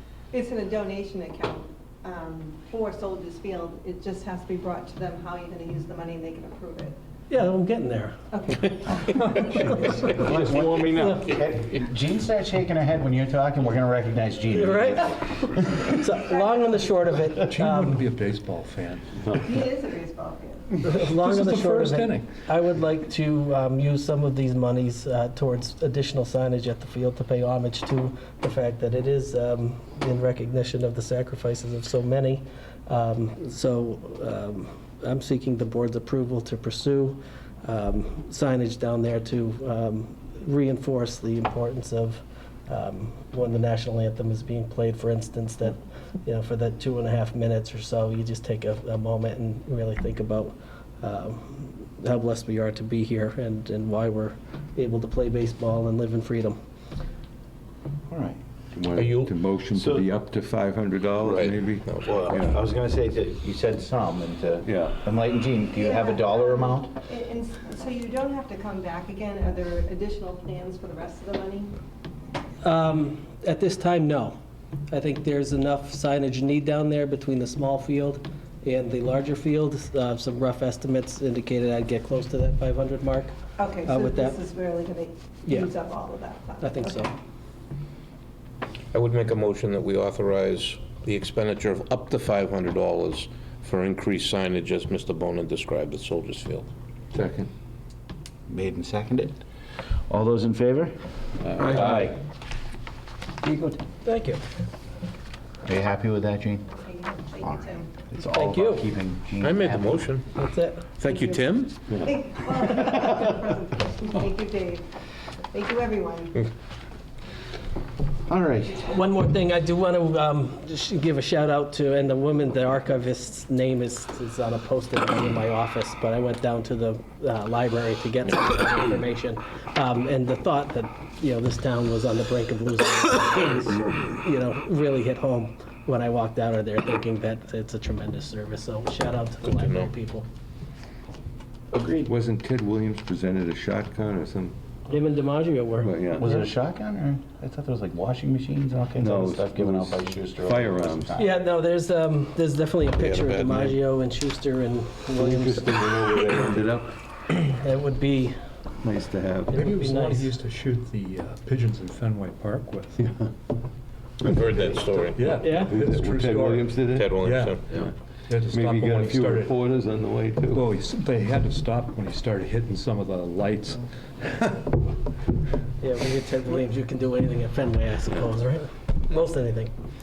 It's in a donation account um, for Soldiers Field. It just has to be brought to them how you're going to use the money and they can approve it. Yeah, I'm getting there. Okay. Just warm me up. Jean starts shaking her head when you're talking, we're going to recognize Jean. You're right. So, long and the short of it, Gene um, wouldn't be a baseball fan. He is a baseball fan. long This and is the the short first of it, inning. I would like to um, use some of these monies uh, towards additional signage at the field to pay homage to the fact that it is um, in recognition of the sacrifices of so many. Um, So um, I'm seeking the board's approval to pursue um, signage down there to um, reinforce the importance of um, when the national anthem is being played, for instance, that, you know, for that two and a half minutes or so, you just take a, a moment and really think about um, how blessed we are to be here and, and why we're able to play baseball and live in freedom. All right. Are you- The motion to So- be up to $500 Right. maybe? Well, I was going to say that you said some, and Yeah. to enlighten Jean, do you have a dollar amount? And- And s- so you don't have to come back again? Are there additional plans for the rest of the money? Um, At this time, no. I think there's enough signage need down there between the small field and the larger field. Uh, Some rough estimates indicated I'd get close to that 500 mark. Okay, Uh, so with this that- is really going to Yeah. use up all of that fund? I think so. Okay. I would make a motion that we authorize the expenditure of up to $500 for increased signage, as Mr. Bonin described at Soldiers Field. Second. Made and seconded. All those in favor? Aye. Thank you. Are you happy with that, Jean? Thank you. Thank All you, right. Tim. It's all Thank you. about keeping Jean I made the happy. motion. That's it. Thank you, Tim. Thank well, thank you, Dave. Thank you, everyone. All right. One more thing, I do want to um, just give a shout out to, and the woman, the archivist's name is, is on a post-it note in my office, but I went down to the uh, library to get some of that information. Um, And the thought that, you know, this town was on the brink of losing, its place, you know, really hit home when I walked out of there thinking that it's a tremendous service. So shout out to the library people. Agreed. Wasn't Ted Williams presented a shotgun or some, Him and DiMaggio were, but yeah. Was it a shotgun, or, I thought there was like washing machines and all kinds of other No, it was- stuff given out by it was Schuster. firearms. yeah, no, there's, um, there's definitely a a picture of bad night. DiMaggio and Schuster and Williams. Interesting to know where they ended up. It would be, Nice to it have. would It be Maybe it was the one nice. he used to shoot the uh, pigeons in Fenway Park with. I've heard that story. Yeah. Yeah. It's a true Ted story. Williams did Ted it? Williamson. Yeah. They had to stop Maybe him you got when a he few started. reporters on the way too. Well, he s- they had to stop when he started hitting some of the lights. Yeah, when you're Ted Williams, you can do anything at Fenway, I suppose, right? Most anything.